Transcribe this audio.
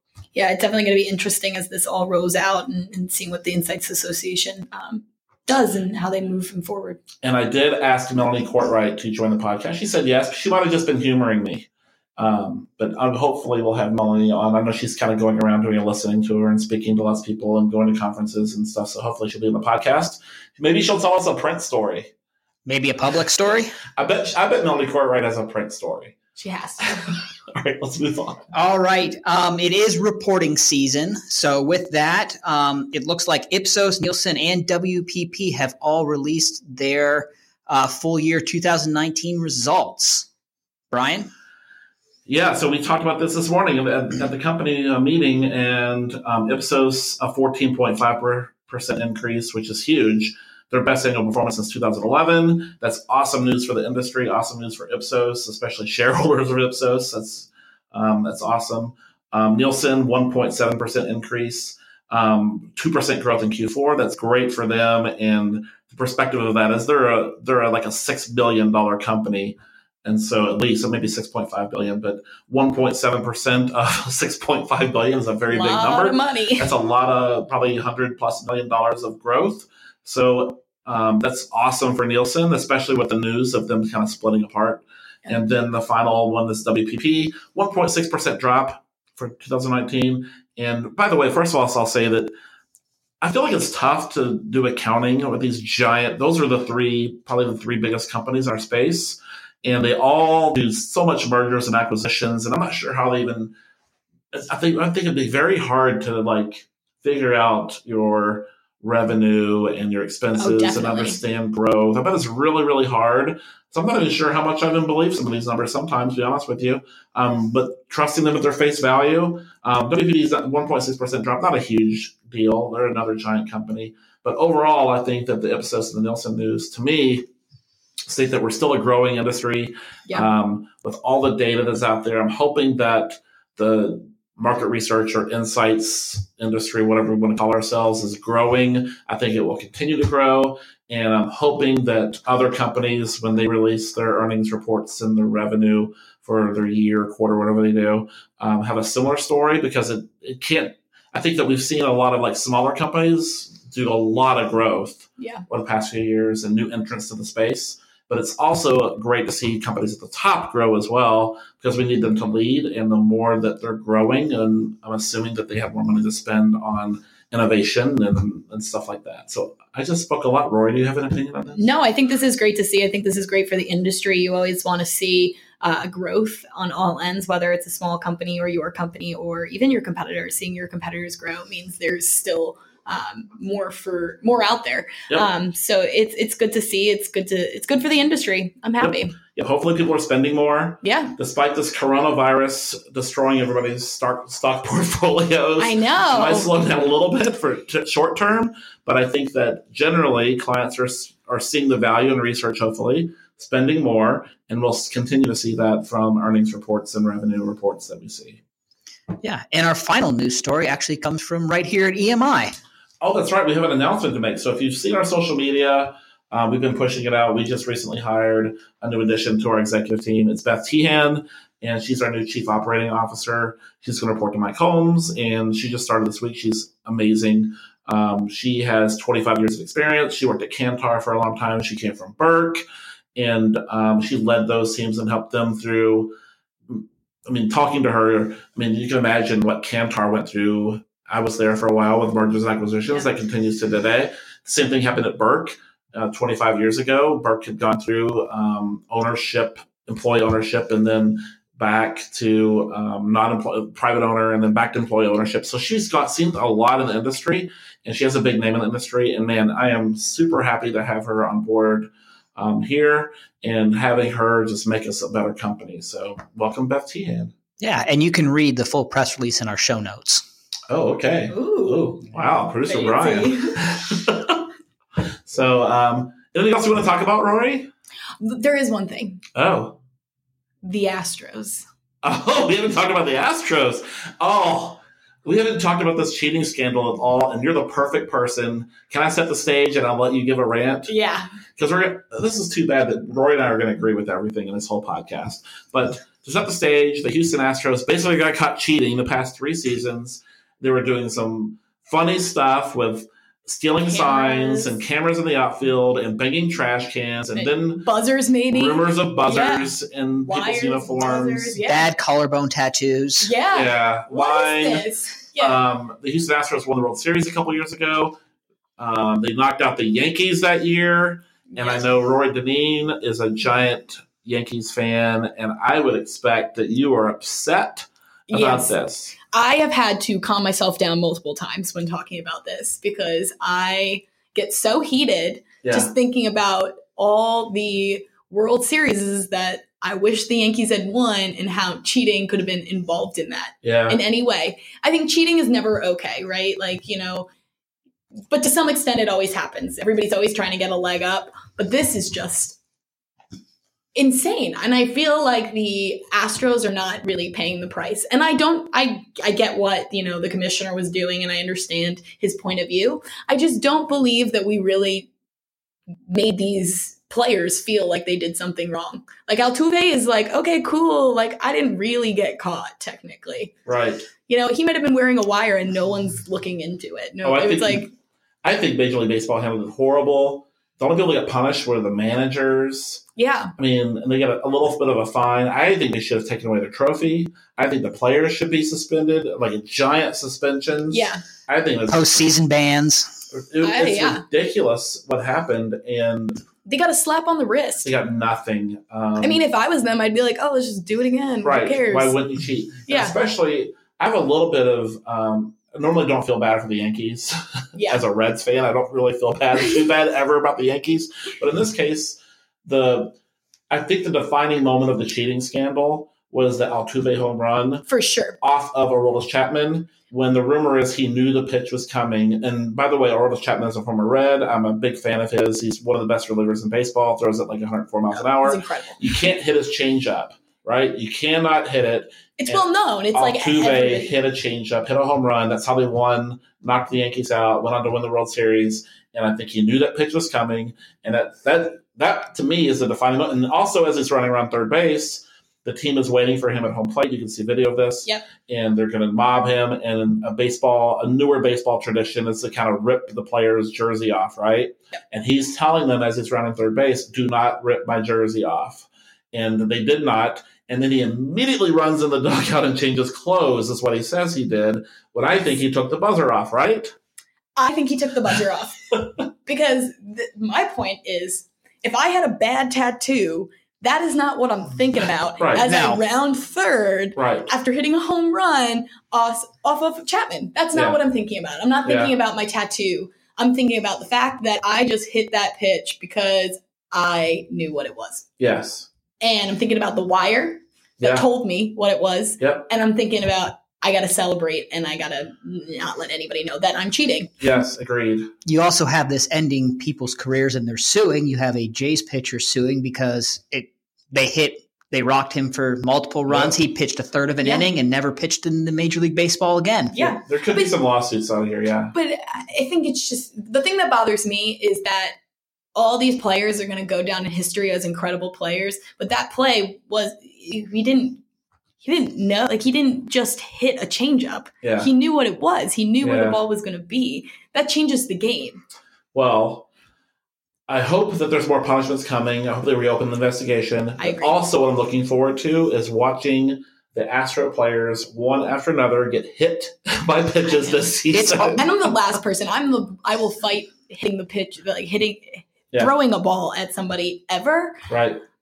Yeah, it's definitely going to be interesting as this all rolls out and, and seeing what the Insights Association um, does and how they move them forward. And I did ask Melanie Courtright to join the podcast. She said yes. She might have just been humoring me. Um, but um, hopefully we'll have Melanie on. I know she's kind of going around doing a listening tour and speaking to lots of people and going to conferences and stuff. So hopefully she'll be on the podcast. Maybe she'll tell us a Prince story. Maybe a Publix story. I bet I bet Melanie Courtright has a Prince story. She has. All right, let's move on. All right. Um, it is reporting season. So, with that, um, it looks like Ipsos, Nielsen, and WPP have all released their uh, full year 2019 results. Brian? Yeah, so we talked about this this morning at, at the company uh, meeting, and um, Ipsos a 14.5 percent increase, which is huge. Their best annual performance since 2011. That's awesome news for the industry. Awesome news for Ipsos, especially shareholders of Ipsos. That's um, that's awesome. Um, Nielsen 1.7 percent increase, um, two percent growth in Q4. That's great for them. And the perspective of that is they're a they're a, like a six billion dollar company and so at least so maybe 6.5 billion but 1.7% of 6.5 billion is a very big number of money. that's a lot of probably 100 plus million dollars of growth. So um, that's awesome for nielsen especially with the news of them kind of splitting apart. And then the final one is wpp 1.6% drop for 2019 and by the way first of all i'll say that I feel like it's tough to do accounting with these giant. Those are the three, probably the three biggest companies in our space, and they all do so much mergers and acquisitions. And I'm not sure how they even. I think I think it'd be very hard to like figure out your revenue and your expenses and understand growth. I bet it's really really hard. So I'm not even sure how much I even believe some of these numbers. Sometimes, to be honest with you, um, but trusting them at their face value. Um, WPP's at 1.6 percent drop, not a huge deal. They're another giant company, but overall, I think that the Ipsos and the Nielsen News, to me, state that we're still a growing industry. Yeah. Um, with all the data that's out there, I'm hoping that the market research or insights industry, whatever we want to call ourselves, is growing. I think it will continue to grow. And I'm hoping that other companies, when they release their earnings reports and their revenue for their year, quarter, whatever they do, um, have a similar story because it, it can't. I think that we've seen a lot of like smaller companies do a lot of growth Yeah. over the past few years and new entrants to the space. But it's also great to see companies at the top grow as well because we need them to lead. And the more that they're growing, and I'm assuming that they have more money to spend on innovation and, and stuff like that. So I just spoke a lot. Rory, do you have an opinion on this? No, I think this is great to see. I think this is great for the industry. You always want to see uh, growth on all ends, whether it's a small company or your company or even your competitors. Seeing your competitors grow means there's still um, more for more out there. Yep. Um, so it's it's good to see. It's good to it's good for the industry. I'm happy. Yeah, hopefully people are spending more. Yeah, Despite this coronavirus destroying everybody's stock, stock portfolios, I know. It might slow down a little bit for t- short term, but I think that generally clients are are seeing the value in research. Hopefully, spending more, and we'll continue to see that from earnings reports and revenue reports that we see. Yeah. And our final news story actually comes from right here at EMI. Oh, that's right. We have an announcement to make. So if you've seen our social media, uh, we've been pushing it out. We just recently hired a new addition to our executive team. It's Beth Tehan, and she's our new chief operating officer. She's going to report to Mike Holmes, and she just started this week. She's amazing. Um, she has 25 years of experience. She worked at Kantar for a long time. She came from Burke, and um, she led those teams and helped them through. I mean, talking to her, I mean, you can imagine what Kantar went through I was there for a while with mergers and acquisitions. That continues to today. Same thing happened at Burke uh, 25 years ago. Burke had gone through um, ownership, employee ownership, and then back to um, non private owner, and then back to employee ownership. So she's got seen a lot in the industry, and she has a big name in the industry. And man, I am super happy to have her on board um, here and having her just make us a better company. So welcome, Beth Tehan. Yeah. And you can read the full press release in our show notes. Oh, okay. Ooh, Oh, wow, producer fancy. Brian. so, um, anything else you want to talk about, Rory? There is one thing: Oh, the Astros. oh, we haven't talked about the Astros. Oh, we haven't talked about this cheating scandal at all, and you're the perfect person. Can I set the stage and I'll let you give a rant? Yeah, Because we're this is too bad that Rory and I are going to agree with everything in this whole podcast. But to set the stage, the Houston Astros basically got caught cheating the past three seasons. They were doing some funny stuff with stealing Cameras. signs and cameras in the outfield and banging trash cans, and then buzzers maybe. rumors of buzzers in people's uniforms. buzzers, yeah. Bad collarbone tattoos. Yeah. Yeah, wine. is this? Yeah. Um, the Houston Astros won the World Series a couple years ago. Um, they knocked out the Yankees that year, and I know Rory Deneen is a giant Yankees fan, and I would expect that you are upset about Yes. this. I have had to calm myself down multiple times when talking about this because I get so heated Yeah, just thinking about all the World Series that I wish the Yankees had won and how cheating could have been involved in that yeah, in any way. I think cheating is never okay, right? Like, you know, but to some extent it always happens. Everybody's always trying to get a leg up, but this is just insane. And I feel like the Astros are not really paying the price. And I don't I I get what, you know, the commissioner was doing and I understand his point of view. I just don't believe that we really made these players feel like they did something wrong. Like Altuve is like, okay, cool. Like I didn't really get caught technically. right. You know, he might have been wearing a wire and no one's looking into it. No, Oh, I it was like, I think Major League Baseball handled it horrible. The only people that got punished were the managers. yeah, I mean, and they get a, a little bit of a fine. I think they should have taken away their trophy. I think the players should be suspended, like a giant suspensions. yeah, I think that's Postseason bans. It, it's Uh, yeah. ridiculous what happened, and they got a slap on the wrist. they got nothing. Um, I mean, if I was them, I'd be like, oh, let's just do it again. right? Who cares? Why wouldn't you cheat? Yeah. Especially, I have a little bit of. Um, I normally don't feel bad for the Yankees yeah, as a Reds fan. I don't really feel bad too bad ever about the Yankees, but in this case, the I think the defining moment of the cheating scandal was the Altuve home run for sure. off of Aroldis Chapman when the rumor is he knew the pitch was coming. And by the way, Aroldis Chapman is a former Red. I'm a big fan of his. He's one of the best relievers in baseball. Throws it like 104 miles an It's hour. incredible. You can't hit his changeup, right? You cannot hit it. It's And well known. It's like Altuve everybody- hit a changeup, hit a home run. That's how they won, knocked the Yankees out, went on to win the World Series. And I think he knew that pitch was coming. And that that that to me is the defining moment. And also, as he's running around third base, the team is waiting for him at home plate. You can see video of this. Yep. And they're going to mob him. And a baseball, a newer baseball tradition is to kind of rip the player's jersey off, right? Yep. And he's telling them as he's running third base, do not rip my jersey off. And they did not. And then he immediately runs in the dugout and changes clothes, is what he says he did. What I think he took the buzzer off, right? I think he took the buzzer off because th- my point is, if I had a bad tattoo, that is not what I'm thinking about Right. as Now- I round third Right. after hitting a home run off, off of Chapman. That's not Yeah. what I'm thinking about. I'm not thinking Yeah. about my tattoo. I'm thinking about the fact that I just hit that pitch because I knew what it was. Yes. And I'm thinking about the wire that Yeah. told me what it was. Yep. And I'm thinking about I got to celebrate and I got to not let anybody know that I'm cheating. Yes. Agreed. You also have this ending people's careers and they're suing. You have a Jays pitcher suing because it they hit they rocked him for multiple runs. He pitched a third of an Yeah. inning and never pitched in the Major League Baseball again. Yeah. There could be some lawsuits out here. Yeah. But I think it's just the thing that bothers me is that all these players are going to go down in history as incredible players. But that play was he didn't he didn't know like he didn't just hit a changeup. Yeah. He knew what it was. He knew where the ball was going to be. That changes the game. Well, I hope that there's more punishments coming. I hope they reopen the investigation. I agree. Also, what I'm looking forward to is watching the Astro players one after another get hit by pitches this It's- season. And I'm the last person. I'm the I will fight hitting the pitch like hitting Yeah. throwing a ball at somebody ever. right.